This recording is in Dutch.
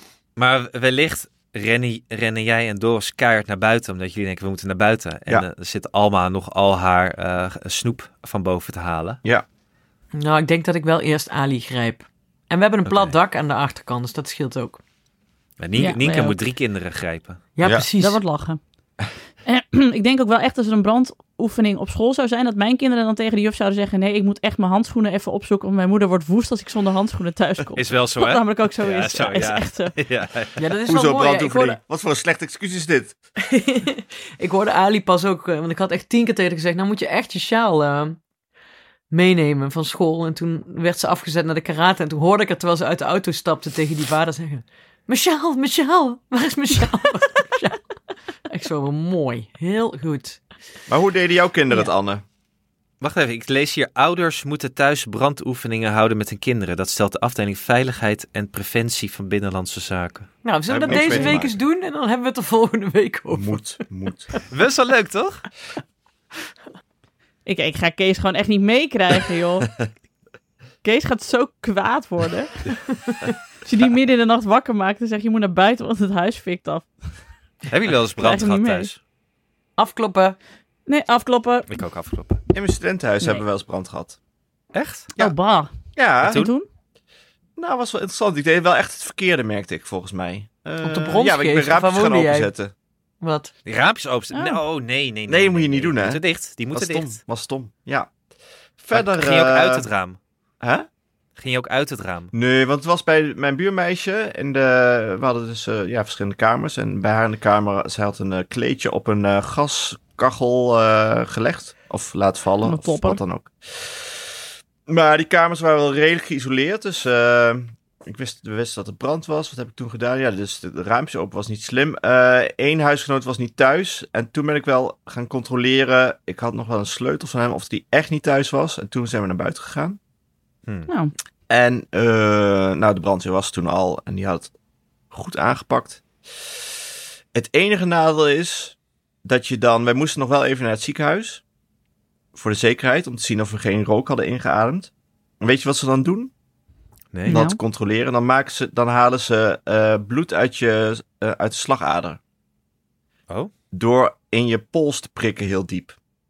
Maar wellicht rennen, rennen jij en Doris keihard naar buiten, omdat jullie denken we moeten naar buiten. En Ja. eh, er zit Alma nog al haar eh, snoep van boven te halen. Nou, ik denk dat ik wel eerst Ali grijp. En we hebben een plat Oké. dak aan de achterkant, dus dat scheelt ook. Maar Nienke, Ja, Nienke wij ook. moet drie kinderen grijpen. Ja, Ja. precies. Dat wordt lachen. Eh, ik denk ook wel echt als er een brandoefening op school zou zijn, dat mijn kinderen dan tegen de juf zouden zeggen: Nee, ik moet echt mijn handschoenen even opzoeken. Want mijn moeder wordt woest als ik zonder handschoenen thuis kom. Is wel zo, Wat hè? namelijk ook zo Ja, is. zo, Ja, is ja. echt zo. Ja, Ja, dat is wel Hoezo mooi. hè. Ik brandoefening? hoorde, Wat voor een slecht excuus is dit? ik hoorde Ali pas ook, eh, want ik had echt tien keer tegen haar gezegd, nou moet je echt je sjaal eh, meenemen van school. En toen werd ze afgezet naar de karate en toen hoorde ik haar terwijl ze uit de auto stapte tegen die vader zeggen, mijn sjaal, mijn sjaal, waar is mijn sjaal? Waar is mijn sjaal?" echt zo wel mooi, heel goed. Maar hoe deden jouw kinderen het, Anne? Wacht even, ik lees hier. Ouders moeten thuis brandoefeningen houden met hun kinderen. Dat stelt de afdeling Veiligheid en Preventie van Binnenlandse Zaken. Nou, zullen we dat Daar heb ik deze niks mee week te eens doen en dan hebben we het de volgende week over. Moet, moet. Best wel leuk, toch? Ik, ik ga Kees gewoon echt niet meekrijgen, joh. Kees gaat zo kwaad worden. Als je die midden in de nacht wakker maakt en zegt je moet naar buiten, want het huis fikt af. Hebben jullie wel eens brand Krijg je niet gehad mee. thuis? Afkloppen. Nee, afkloppen. Ik ook afgelopen. In mijn studentenhuis Nee. hebben we wel eens brand gehad. Echt? Ja. Oh, bah. Ja, En toen? nou was wel interessant. Ik deed wel echt het verkeerde, merkte ik volgens mij. Eh, Op de bronsgeest, Ja, maar ik ben of waar raampjes gaan woonde jij? openzetten. Wat? Die raampjes open. Oh. Nee, oh, nee, nee, nee. moet je niet doen, hè? Die moeten dicht. Die Was moeten stom, dicht. was stom. Ja. Verder... Verder, ging je ook eh, uit het raam? Hè? Ging je ook uit het raam? Nee, want het was bij mijn buurmeisje. In de, we hadden dus eh, ja, verschillende kamers. En bij haar in de kamer, zij had een eh, kleedje op een eh, gaskachel eh, gelegd. Of laat vallen, Een of topper. wat dan ook. Maar die kamers waren wel redelijk geïsoleerd. Dus eh, ik wist, we wisten dat er brand was. Wat heb ik toen gedaan? Ja, dus het raampje open was niet slim. Eén huisgenoot was niet thuis. En toen ben ik wel gaan controleren. Ik had nog wel een sleutel van hem, of die echt niet thuis was. En toen zijn we naar buiten gegaan. Nou, En eh, nou, de brandweer was toen al en die had het goed aangepakt. Het enige nadeel is dat je dan... Wij moesten nog wel even naar het ziekenhuis. Voor de zekerheid, om te zien of we geen rook hadden ingeademd. En weet je wat ze dan doen? Nee. Nou. Dat controleren. Dan, maken ze, dan halen ze eh, bloed uit, je, eh, uit de slagader. Oh. Door in je pols te prikken heel diep.